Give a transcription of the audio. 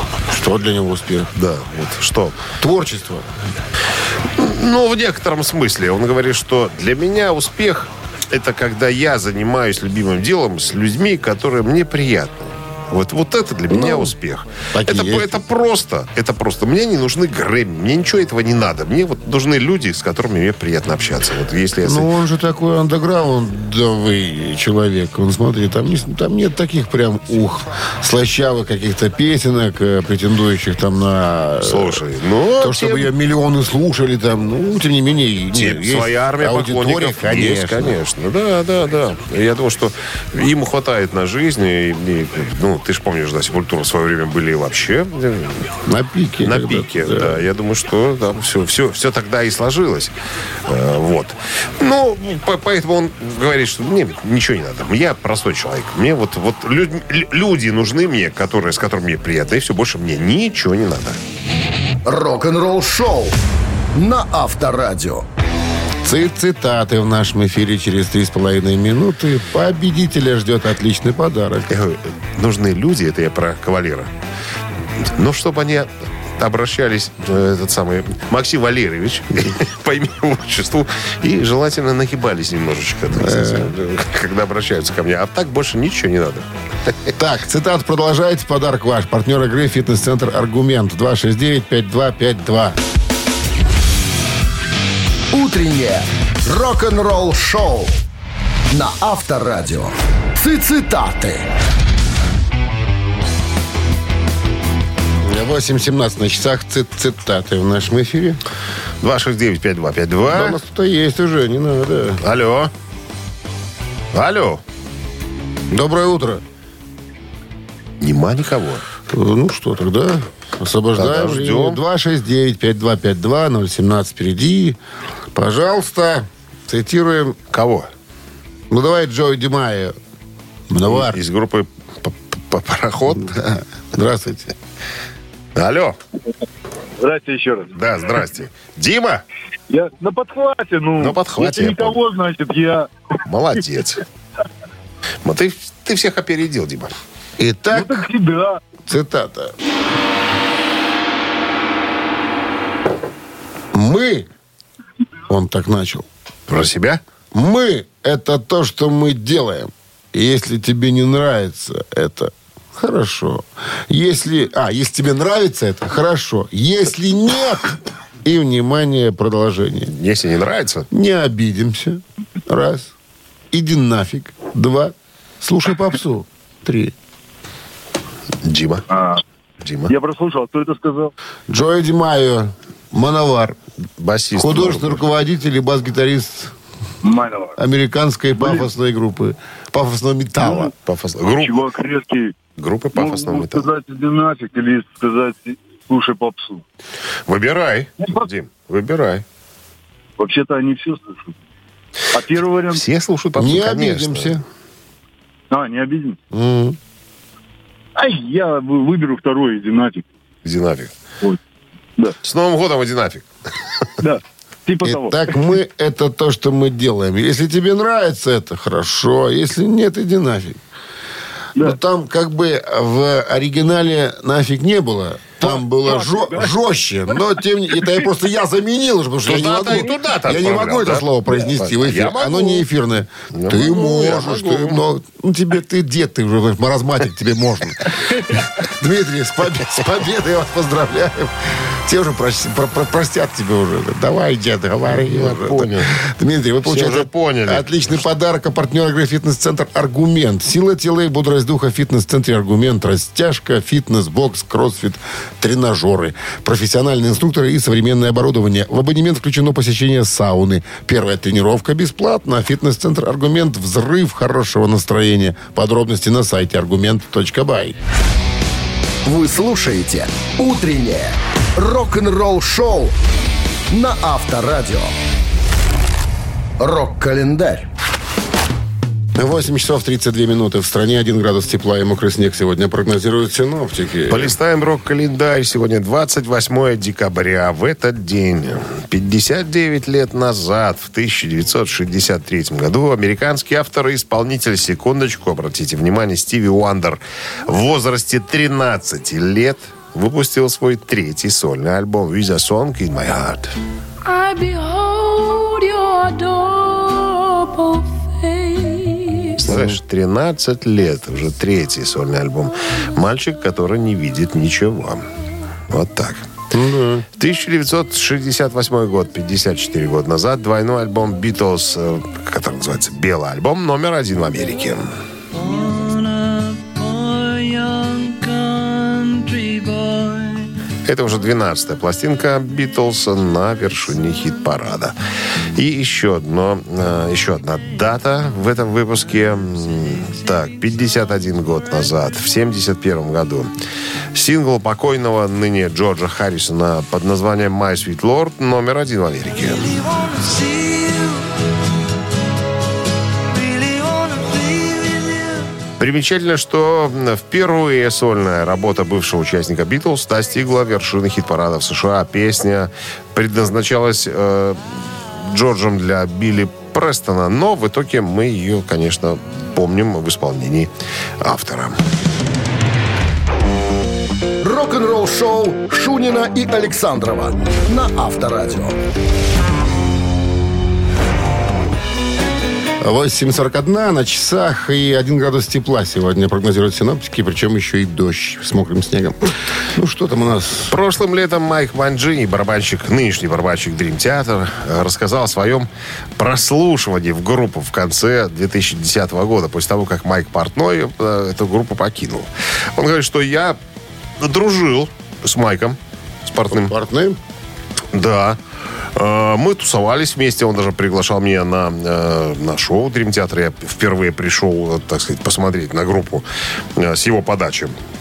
Что для него успех? Да, вот что? Творчество. Ну, в некотором смысле. Он говорит, что для меня успех – это когда я занимаюсь любимым делом с людьми, которые мне приятны. Вот, вот это для меня успех. Ну, так и Это, есть. это просто. Это просто. Мне не нужны Грэмми. Мне ничего этого не надо. Мне вот нужны люди, с которыми мне приятно общаться. Вот если я с Ну, он же такой андеграундовый человек. Он, смотри, там, не- там нет таких прям, ух, слащавых каких-то песенок, э, претендующих там на... э, Слушай, ну, То, чтобы тем- ее миллионы слушали там, ну, тем не менее, Нет, нет, есть своя армия аудитория, поклонников есть, конечно. Да, да, да. Я думаю, что им хватает на жизнь. и- и, ну, ты же помнишь, да, Сепультура в свое время были вообще э, На пике. на когда-то, пике. Да. я думаю, что там все, все, все тогда и сложилось. Э, вот. Ну, по- поэтому он говорит, что мне ничего не надо. Я простой человек. Мне вот, вот людь- лю- люди нужны мне, которые, с которыми мне приятно, и все больше мне ничего не надо. Рок-н-ролл-шоу на Авторадио. Ци- Цитаты в нашем эфире через три с половиной минуты. Победителя ждет отличный подарок. Я говорю, Э, нужны люди, это я про кавалера. Но чтобы они обращались, э, этот самый Максим Валерьевич, по имени и отчеству, и желательно нагибались немножечко, так сказать, э, когда обращаются ко мне. А так больше ничего не надо. Так, цитат продолжайте. Подарок ваш. Партнер игры «Фитнес-центр Аргумент». 269-5252. «Утреннее рок-н-ролл-шоу» на Авторадио. Цитаты. 8.17 на часах цит- цитаты в нашем эфире. Да, у 269-5252. нас кто есть уже, не надо. Алло. Алло. Доброе утро. Нема никого. Э, Ну что, тогда освобождаем. Тогда ждем. 269-5252-017 впереди. Пожалуйста, цитируем. Кого? Ну давай Джой Димая. Мновар. Из группы П- П- Пароход. Здравствуйте. Алло. Здрасте еще раз. Да, здрасте. Дима, Я на подхвате, ну. На подхвате, я Если никого, значит, я... молодец. Ну, Ты, ты всех опередил, Дима. Итак, Так всегда. цитата. Мы, он так начал, Про себя? мы – это то, что мы делаем. И Если тебе не нравится это, хорошо. Если, а, если тебе нравится это, хорошо. Если нет, и, внимание, продолжение. Если не нравится, Не обидимся. Раз. Иди нафиг. Два. Слушай попсу. Три. Дима. А, Дима. я прослушал, кто это сказал? Джоэ Димайо. Мановар. Басист. Художественный может быть. руководитель и бас-гитарист Манова. американской пафосной группы. Пафосного металла. Пафос- Групп- Чувак резкий. Группы пафосного Ну, металла. сказать иди нафиг или сказать слушай попсу. Выбирай, Ну, Дим, выбирай. Вообще-то они все слушают. А первый вариант... Все слушают попсу, Не конечно. обидимся. А, не обидим. М. Ай, я вы- выберу второй, иди нафиг. Иди нафиг. Ой. Да. С Новым годом, иди нафиг. Да, типа Ну, того. Итак, мы – это то, что мы делаем. Если тебе нравится это, хорошо. Если нет, иди нафиг. Да. Но там как бы в оригинале нафиг не было. Там было жё- жестче. Но тем не Это я просто я заменил, потому что я не Туда-то могу, и туда-то я не отправлял, могу это да? слово произнести Да. в эфир. Я могу. Оно не эфирное. Я ты могу, я можешь, могу. ты много. Ну, тебе ты дед, ты уже маразматик, тебе можно. Дмитрий, с, побе- с победой вас поздравляю. Те уже прощ- про- про- простят тебе уже. Давай, дед, говори. Я уже. понял. Дмитрий, вы получаете уже поняли. отличный подарок от партнера игры «Фитнес-центр Аргумент». Сила тела и бодрость духа в «Фитнес-центре Аргумент». Растяжка, фитнес, бокс, кроссфит, тренажеры. Профессиональные инструкторы и современное оборудование. В абонемент включено посещение сауны. Первая тренировка бесплатна. а «Фитнес-центр Аргумент» – взрыв хорошего настроения. Подробности на сайте аргумент.бай. Вы слушаете «Утреннее рок-н-ролл-шоу» на Авторадио. Рок-календарь. 8 часов 32 минуты. В стране 1 градус тепла и мокрый снег сегодня прогнозируют синоптики. Полистаем рок-календарь. Сегодня 28 декабря. А В этот день, 59 лет назад, в 1963 году, американский автор и исполнитель, секундочку, обратите внимание, Стиви Уандер, в возрасте 13 лет выпустил свой третий сольный альбом «With a Song in My Heart». I behold your adorable face. Знаешь, 13 лет, уже третий сольный альбом. Мальчик, который не видит ничего. Вот так. 1968 год, 54 года назад, двойной альбом Битлз, э, который называется «Белый альбом», номер один в Америке. Это уже 12-я пластинка Битлса на вершине хит-парада. И еще, одно, э, еще одна дата в этом выпуске. М, Так, 51 год назад, в 71 году. Сингл покойного ныне Джорджа Харрисона под названием «My Sweet Lord» номер один в Америке. Примечательно, что впервые сольная работа бывшего участника Битлз достигла вершины хит-парада в США. Песня предназначалась э, Джорджем для Билли Престона, но в итоге мы ее, конечно, помним в исполнении автора. Рок-н-ролл-шоу Шунина и Александрова на Авторадио. 8.41 на часах и 1 градус тепла сегодня прогнозируют синоптики, причем еще и дождь с мокрым снегом. Ну, что там у нас? Прошлым летом Майк Манджини, барабанщик, нынешний барабанщик Dream Theater, э, рассказал о своем прослушивании в группу в конце 2010 года, после того, как Майк Портной э, эту группу покинул. Он говорит, что я дружил с Майком, с Портным. Портным? Да. Э, Мы тусовались вместе, он даже приглашал меня на, э, на шоу Dream Theater. Я впервые пришел, э, так сказать, посмотреть на группу э, с его подачи.